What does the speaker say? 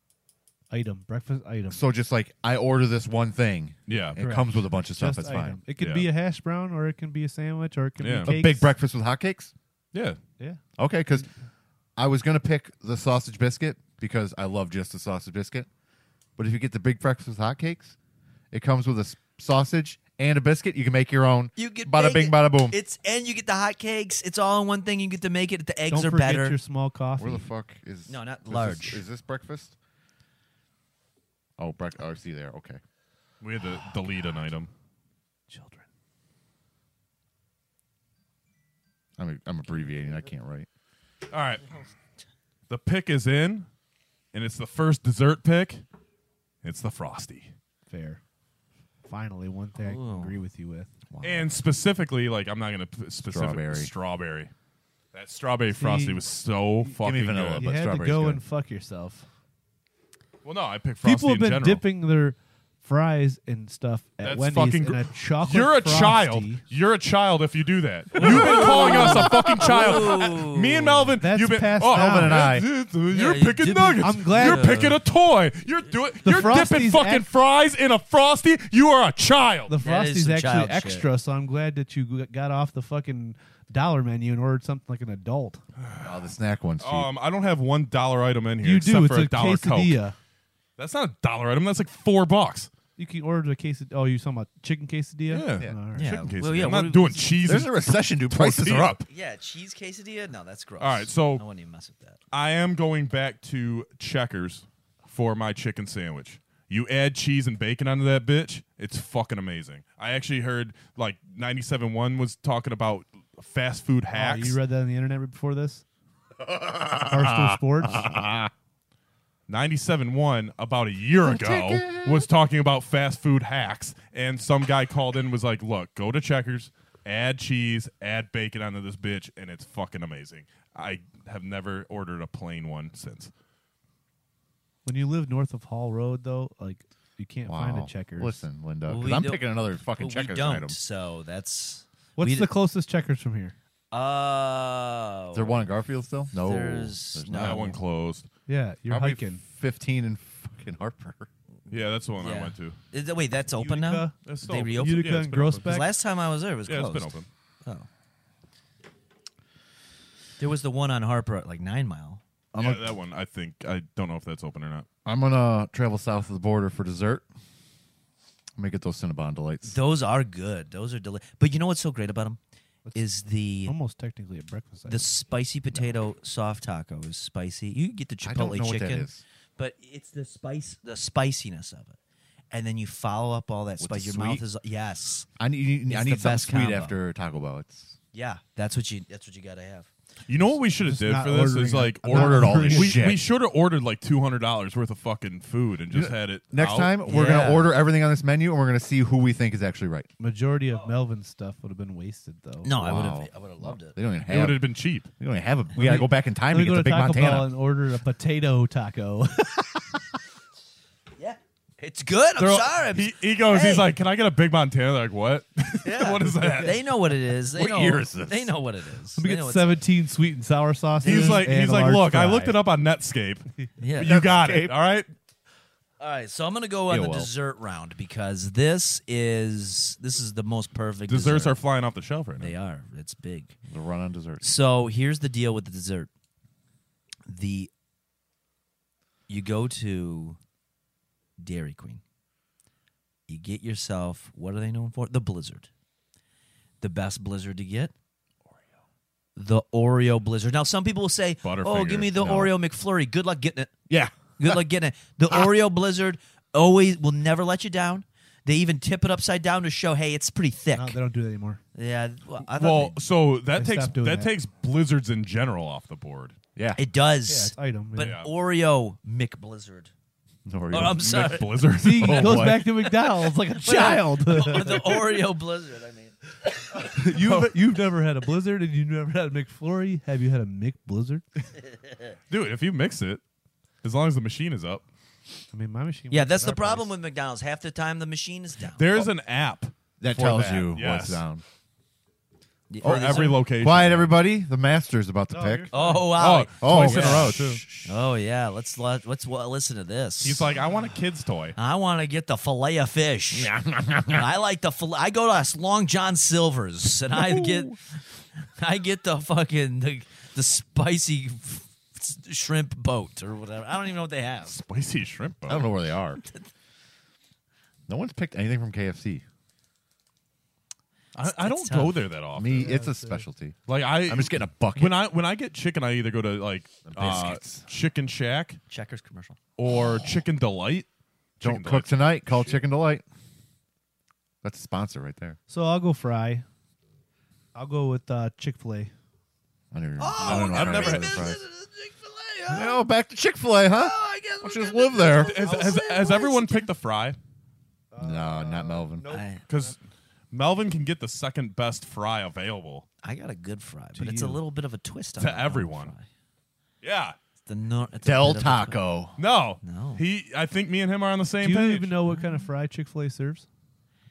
Item, breakfast item. so just like I order this one thing, Yeah. it Correct. comes with a bunch of stuff. Just That's item. fine. It could Yeah. be a hash brown, or it can be a sandwich, or it can Yeah. A be cakes. Mm-hmm. A big breakfast with hotcakes. Yeah. Yeah, Okay, because I was gonna pick the sausage biscuit because I love just the sausage biscuit. But if you get the big breakfast with hotcakes, it comes with a s- sausage and a biscuit. You can make your own. you get bada make bing, it. bada boom. It's and you get the hot cakes. It's all in one thing. You get to make it. The eggs don't are forget better. your small coffee. Where the fuck is? No, not is this- large. Is this breakfast? Oh, break. Oh, I see there. Okay. We had to delete an item. Children. I'm I'm abbreviating. I can't write. All right. The pick is in, and it's the first dessert pick. It's the Frosty. Fair. Finally, one thing I Ooh. can agree with you with. Oh. And specifically, like, I'm not going to p- specific Strawberry. Strawberry. That strawberry frosty was so fucking vanilla, good. You But had to strawberry's go good. and fuck yourself. Well, no, I picked frosty People have in been general. dipping their fries and stuff at That's Wendy's fucking. gr- and a chocolate You're a frosty. child. You're a child if you do that. You've been calling us a fucking child. Me and Melvin. That's you've been. passed oh, down. Melvin and I. You're you picking didn't- nuggets. I'm glad- You're picking a toy. You're doing. The You're dipping Frosties fucking act- fries in a frosty. You are a child. The That is Frosty's some actually child shit. extra, so I'm glad that you g- got off the fucking dollar menu and ordered something like an adult. Oh, the snack one's cheap. um, I don't have one dollar item in here you except do. It's for a, a, dollar coke. quesadilla. That's not a dollar item. That's like four bucks. You can order the quesadilla. Oh, you're talking about chicken quesadilla? Yeah. Yeah. All right. Yeah. Chicken Well, quesadilla. yeah. I'm not what do- doing cheese. There's and a recession, dude. Prices are tortilla. up. Yeah, cheese quesadilla. No, that's gross. All right, so- I wouldn't even mess with that. I am going back to Checkers for my chicken sandwich. You add cheese and bacon onto that bitch, it's fucking amazing. I actually heard like 97.1 was talking about fast food Oh, hacks. you read that on the internet right before this? Barstool Sports. 97.1 about a year ago was talking about fast food hacks, and some guy called in and was like, "Look, go to Checkers, add cheese, add bacon onto this bitch, and it's fucking amazing." I have never ordered a plain one since. When you live north of Hall Road, though, like you can't find Wow. a checker. Listen, Linda, 'cause We I'm don't- picking another fucking But we checkers don't, item. so that's. What's we the d- closest checkers from here? Oh. Is there one in Garfield still? No. There's no- That one closed. Yeah, you're Probably hiking. 15 in fucking Harper. Yeah, that's the one I Yeah. went to. Is that- wait, that's open now. Utica? That's they open. reopened. Utica Yeah, it's and been open. Grossbeck. Last time I was there, it was Yeah, closed. it's been open. Oh. There was the one on Harper at like Nine Mile. I'm, yeah, gonna, that one, I think. I don't know if that's open or not. I'm gonna travel south of the border for dessert. Let me get those Cinnabon delights. Those are good. Those are delicious. But you know what's Oh so great about them is the Almost technically a breakfast. the item. spicy potato soft taco is spicy. You get the I chipotle don't know what that chicken, is. but it's the spice, the spiciness of it, and then you follow up all that the spice. Your sweet? mouth is yes, I need I It's need the something best sweet combo. after Taco Bell. It's yeah. That's what you. That's what you gotta have. You know what we should have just did not for this ordering is it. like I'm not ordered all ordering this. We, shit. we should have ordered like two hundred dollars worth of fucking food and just had it next out. time we're gonna Oh, Yeah. order everything on this menu and we're gonna see who we think is actually right. majority of Melvin's stuff would have been wasted, though. No, I would Wow. have. I would have loved it. They don't even It would have. have been cheap. they don't even have. A, we gotta go back in time Let me to get go the to Big Taco Bell Montana. and order a potato taco. Yeah, it's good. I'm They're all- sorry. I'm- He, he goes. He's Hey. like, "Can I get a Big Montana?" They're like, what? yeah. what is that? They know what it is. They What know, year is this? They know what it is. Let They me get know it's- 17 sweet and sour sauces. he's like, and he's a like, large look, I fry." looked it up on Netscape. Yeah. you got it. Netscape. All right. All right, so I'm gonna go on Yeah, the well. dessert round because this is this is the most perfect. Desserts dessert. are flying off the shelf right now. They are. It's big. The run on desserts. So here's the deal with the dessert. The you go to Dairy Queen. You get yourself what are they known for? The Blizzard. The best Blizzard to get. The Oreo Blizzard. Now, some people will say, "Oh, Butterfinger, give me the no. Oreo McFlurry." Good luck getting it. Yeah. Good luck getting it. The Oreo Blizzard always will never let you down. They even tip it upside down to show, hey, it's pretty thick. No, they don't do that anymore. yeah, well, I thought Well, so that They takes stopped that, doing that. takes blizzards in general off the board. Yeah. it does. Yeah, it's item. But yeah. Oreo McBlizzard. Oreo. Oh, I'm sorry. Blizzard. See, he Oh, goes boy. back to McDonald's like a child. the Oreo Blizzard, I mean. you've, you've never had a Blizzard and you've never had a McFlurry. Have you had a McBlizzard? Dude, if you mix it, as long as the machine is up, I mean, my machine. Yeah, works that's at the our problem place. with McDonald's. Half the time the machine is down. there's an app that for tells that. you Yes. what's down. The- for or Oh, is every it- location. Quiet, everybody. The master's about to No, pick. you're- Oh Oh, wow. Oh, twice in a yeah. row too. Oh yeah, let's let, let's well, listen to this. He's like, I want a kid's toy. I want to get the fillet of fish. I like the fillet. I go to Long John Silver's and I get I get the fucking the, the spicy f- shrimp boat or whatever. I don't even know what they have. Spicy shrimp. I don't know where they are. no one's picked anything from KFC. I, I It's don't tough. go there that often. Me, it's a specialty. like I, I'm just getting a bucket. when I when I get chicken, I either go to like uh, biscuits. Chicken Shack Checkers commercial. or Chicken Delight. Don't Chicken cook tonight. Call Chicken Delight. That's a sponsor right there. So I'll go fry. I'll go with uh, Chick Fil A. I don't even, Oh, I don't know I've how never to had make this. fries. Chick-fil-A. Oh, back to Chick Fil A, huh? Oh, I guess Let's we're just gonna live there. do Oh, Delight. this. Has, has, has everyone picked the fry? No, not Melvin. I, Because Melvin can get the second best fry available. I got a good fry, but To it's a you. little bit of a twist on To that Melvin everyone. fry. Yeah, the nor- it's a Del bit of a- Taco. No, No. He, I think me and him are on the same Do you page. even know what kind of fry Chick Fil A serves?